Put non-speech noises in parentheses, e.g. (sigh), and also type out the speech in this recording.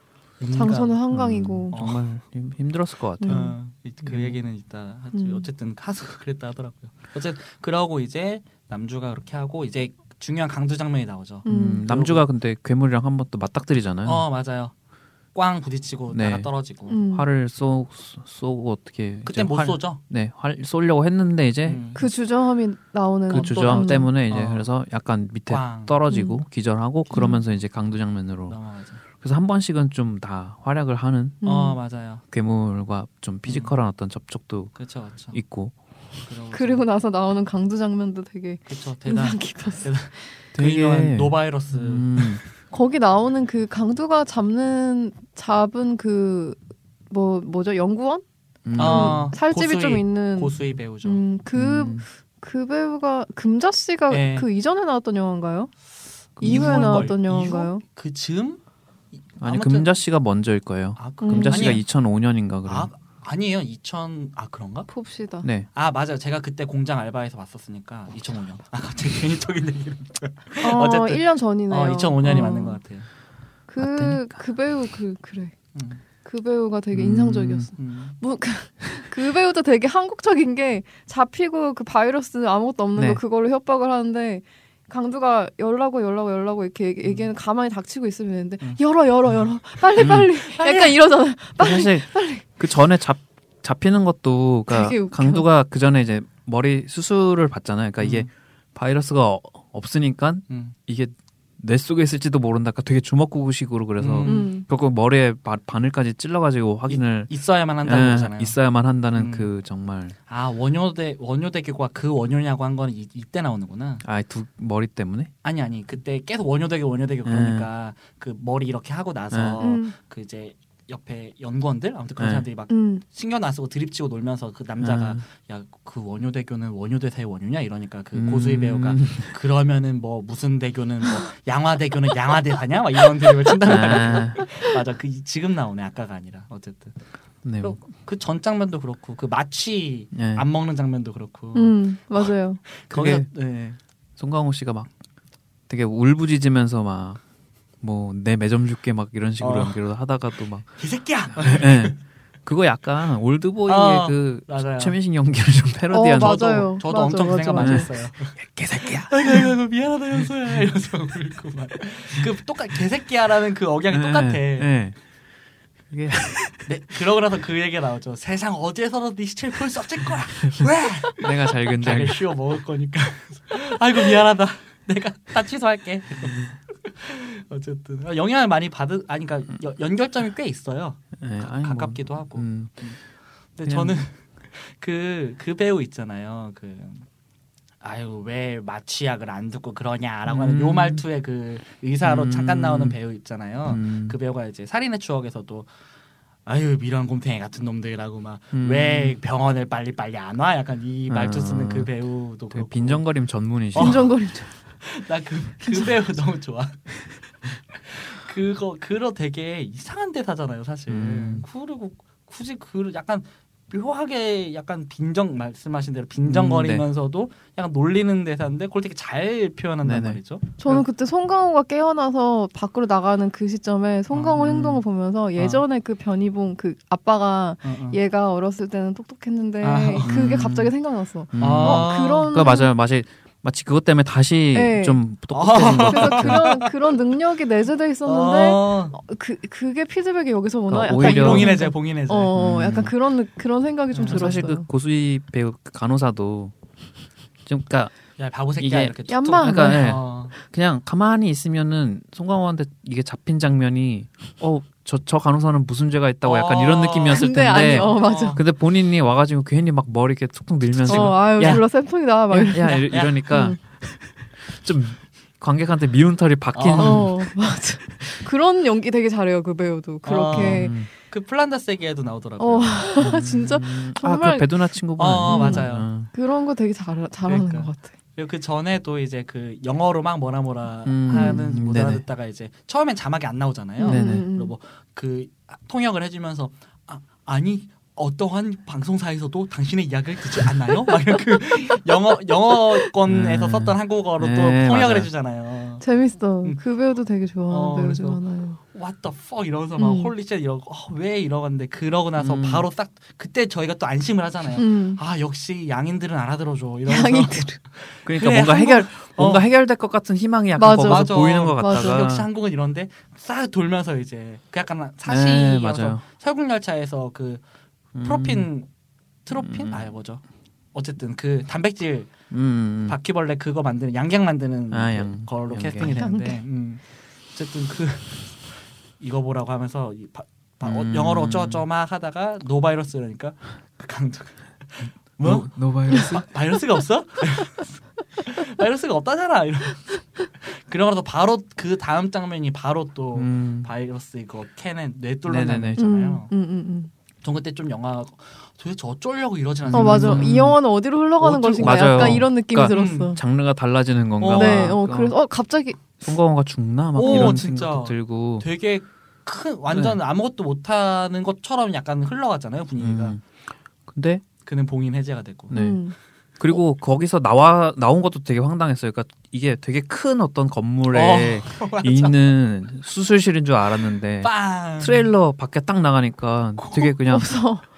인간. 장소는 한강이고. 음, 정말 음. 힘, 힘들었을 것 같아요. 어, 이- 그 얘기는 이따 하죠. 음. 어쨌든 하수가 (laughs) 그랬다 하더라고요. 어쨌든 그러고 이제 남주가 그렇게 하고 이제 중요한 강두 장면이 나오죠. 음, 음. 남주가 근데 괴물이랑 한 번 또 맞닥뜨리잖아요. 어 맞아요. 꽝 부딪히고 네. 나가 떨어지고 음. 활을 쏘, 쏘고 어떻게 그때 이제 네. 못 활- 쏘죠. 네, 활 쏘려고 했는데 이제 음. 그 주저함이 나오는 그 어떤- 주저함 때문에 이제 어. 그래서 약간 밑에 꽝. 음. 떨어지고 기절하고 그러면서 이제 강도 장면으로 넘어가죠. 그래서 한 번씩은 좀 다 활약을 하는 음. 어 맞아요. 괴물과 음. 좀 피지컬한 어떤 접촉도 그렇죠, 그렇죠. 있고 그리고 나서 나오는 강두 장면도 되게 그렇죠 인상 대단. 깊었어. 그 유명한 노바이러스. 음, 거기 나오는 그 강두가 잡는 잡은 그 뭐 뭐죠 연구원 음, 아, 살집이 좀 고수이- 있는 고수의 배우죠. 음, 그 음. 그 배우가 금자 씨가 네. 그 이전에 나왔던 영화인가요? 뭐 이후에 나왔던 영화인가요? 그 즈음? 이- 아니 아무튼- 금자 씨가 먼저일 거예요. 아, 그- 음. 금자 씨가 아니요. 2005년인가 그래요. 아 아니에요 2000 아 그런가? 봅시다. 네. 아 맞아요 제가 그때 공장 알바에서 봤었으니까 2005년. 아 갑자기 괜히 적인 얘기를. 어, 네. 어쨌든. 1년 전이네요. 어 2005년이 어. 맞는 것 같아요. 그, 맞다니까. 그 배우 그 그래. 음, 그 배우가 되게 음. 인상적이었어. 음. 뭐, 그, (laughs) 그 배우도 되게 한국적인 게 잡히고 그 바이러스 아무것도 없는 네. 거 그걸로 협박을 하는데 강두가 열라고 열라고 열라고 이렇게 얘기- 얘기하는 가만히 닥치고 있으면 되는데 음. 열어 열어 열어 빨리 음. 빨리 약간 이러잖아. 사실 그 전에 잡 잡히는 것도 되게 그러니까 웃겨. 강도가 그 전에 이제 머리 수술을 받잖아요. 그러니까 이게 음. 바이러스가 어- 없으니까 음. 이게 뇌 속에 있을지도 모른다. 아까 되게 주먹구구식으로 그래서 음. 음. 결국 머리에 바, 바늘까지 찔러가지고 확인을 있어야만 예, 한다는 거잖아요. 있어야만 한다는 음. 그 정말 아 원효대 원효대교가 그 원효냐고 한 거는 이- 이때 나오는구나. 아두 머리 (laughs) 때문에 아니 아니 그때 계속 원효대교 원효대교 네. 그러니까 그 머리 이렇게 하고 나서 음. 그 이제 옆에 연구원들 아무튼 그런 네. 사람들이 막 음. 신경 안 쓰고 드립치고 놀면서 그 남자가 야 그 원효대교는 원효대사의 원효냐 이러니까 그 음. 고수의 배우가 그러면은 뭐 무슨 대교는 뭐 양화대교는 양화대사냐 막 이런 드립을 친다는 거야. 아, 맞아 그 이- 지금 나오네 아까가 아니라 어쨌든 네. 뭐, 그 전 장면도 그렇고 그 마취 예. 안 먹는 장면도 그렇고 (laughs) 음, 맞아요. 거기서 그게- 네. 송강호 씨가 막 되게 울부짖으면서 막 뭐 내 매점 줄게 막 이런 식으로 어. 연기를 하다가 또막 이 새끼야. 예. 그거 약간 올드보이의 어, 그 맞아요. 최민식 연기를 좀 어, 패러디한 맞아요. 저도, 저도 맞아, 엄청 그 맞아, 생각 많이 맞아. 했어요. 개새끼야. 아이고 아이고 미안하다 현수야 (laughs) 이러면서 울고 막그 똑같 개새끼야라는 그 억양이 똑같아. 예, 예. 그게 네, 그러고 나서 그 얘기가 나오죠. 세상 어디에서라도 네 시체를 볼수 없을 거야. 왜? 내가 잘 근데 자기가 쉬워 먹을 거니까. (laughs) 아이고 미안하다. 내가 다 (laughs) 취소할게. 어쨌든 영향을 많이 받은 아니 그러니까 여- 연결점이 꽤 있어요. 예, 가- 아니, 뭐, 가깝기도 하고. 음, 근데 그냥- 네, 뭐. 저는 (laughs) 그 그 배우 있잖아요. 그 아유 왜 마취약을 안 듣고 그러냐라고 하는 음. 요 말투의 그 의사로 음. 잠깐 나오는 배우 있잖아요. 음. 그 배우가 이제 살인의 추억에서도 아유 미련 곰탱이 같은 놈들이라고 음. 막 왜 병원을 빨리 빨리 안 와? 약간 이 말투 쓰는 아, 그 배우도 되게 그렇고 빈정거림 전문이시죠. 긴장거리죠. 나그 그 배우 너무 좋아. 그거 그러 되게 이상한 대사잖아요 사실. 음. 그리고 굳이 그 약간 묘하게 약간 빈정 말씀하신 대로 빈정거리면서도 약간 놀리는 대사인데 그걸 되게 잘 표현한단 음, 네. 네네. 말이죠. 어, 저는 그때 송강호가 깨어나서 밖으로 나가는 그 시점에 송강호 음. 행동을 보면서 예전에 그 변희봉 그 아빠가 어, 예. 어. 얘가 어렸을 때는 똑똑했는데 아, 그게 음. 갑자기 생각났어. 음. 아. 어, 그런 그거 맞아요. 마치 마치 그것 때문에 다시 네. 좀 똑똑해진 것 그래서 같은. 그런 그런 능력이 내재돼 있었는데 어, 어, 그 그게 피드백이 여기서 오나 아. 그러니까 약간 오히려- 이런 봉인의 제 생각. 봉인의 제. 어, 음. 약간 그런 느- 그런 생각이 좀 음, 들었어요. 사실 그 고수희 배우 그 간호사도 좀 그러니까 야 바보 새끼야 이게 이렇게 툭툭. 얌마. 그러니까 예. 어. 그냥 가만히 있으면은 송강호한테 이게 잡힌 장면이 어 저 저 간호사는 무슨 죄가 있다고 약간 이런 어, 느낌이었을 근데 아니, 텐데 어 (laughs) 맞아. 어. 근데 본인이 와가지고 괜히 막 머리 이렇게 툭툭 밀면서 어, 아유 야. 불러 쌤통이다 막. 이러- 야, 야, 이러- 야. 이러니까 음. (laughs) 좀 관객한테 미운 털이 박힌 어. (laughs) 어 맞아. 그런 연기 되게 잘해요 그 배우도 그렇게. 음. 그 플란다 세계에도 나오더라고요. 어 진짜 음. 아, 정말- 그 배두나 친구분 어, 아니에요? 맞아요. 음. 그런 거 되게 잘 잘하는 그러니까. 것 같아. 그리고 그 전에도 이제 그 영어로 막 뭐라 뭐라 음, 하는 못 네네. 알아듣다가 이제 처음엔 자막이 안 나오잖아요. 음, 네네. 그리고 뭐그 통역을 해주면서 아, 아니 어떠한 방송사에서도 당신의 이야기를 듣지 않나요? 막 이런 그 (laughs) 영어 영어권에서 음. 썼던 한국어로 또 네, 통역을 맞아요. 해주잖아요. 재밌어. 음. 그 배우도 되게 좋아하는 어, 배우 그래서- 중 하나예요. What the fuck 이러면서 막 음. 홀리 쉣 이러고 어, 왜 이러는데 그러고 나서 음. 바로 싹 그때 저희가 또 안심을 하잖아요. 음. 아 역시 양인들은 알아들어줘 이러면서 양이들. 그러니까 그래, 한국- 뭔가 해결 뭔가 어. 해결될 것 같은 희망이 약간 맞아. 거기서 맞아. 보이는 것 맞아. 같다가 (laughs) 역시 한국은 이런데 싹 돌면서 이제 그 약간 네, 사시 맞아요. 설국열차에서 그 음. 프로핀 트로핀 음. 아예 뭐죠? 어쨌든 그 단백질 음. 바퀴벌레 그거 만드는 양갱 만드는 그 아, 양- 걸로 양갱. 캐스팅이 됐는데 음. 어쨌든 그 (laughs) 이거 보라고 하면서 이 바, 바, 어, 음. 영어로 어쩌고저쩌고 막 하다가 노바이러스 이러니까 그 강도가 뭐? 노- 노바이러스 바이러스가 없어? (laughs) 바이러스가 없다잖아 이러 그러고 나서 바로 그 다음 장면이 바로 또 음. 바이러스 이거 캔에 뇌 뚫는 장면 음, 네네네. 있잖아요. 음, 음, 전 그때 좀 영화 도대체 어쩌려고 이러지 음. 않았나 어 맞아. 음. 이 영화는 어디로 흘러가는 어쩌- 것인가 맞아요. 약간 이런 느낌이 그러니까- 들었어. 장르가 달라지는 건가 어. 막 네, 어 그런 그래서 어 갑자기 송강호가 죽나 막 오, 이런 진짜. 생각도 들고 되게 큰 완전 네. 아무것도 못하는 것처럼 약간 흘러갔잖아요 분위기가 음. 근데 그는 봉인 해제가 됐고 네. 음. 그리고 거기서 나와 나온 것도 되게 황당했어요. 그러니까 이게 되게 큰 어떤 건물에 있는 수술실인 줄 알았는데 빵 트레일러 밖에 딱 나가니까 되게 그냥 없어.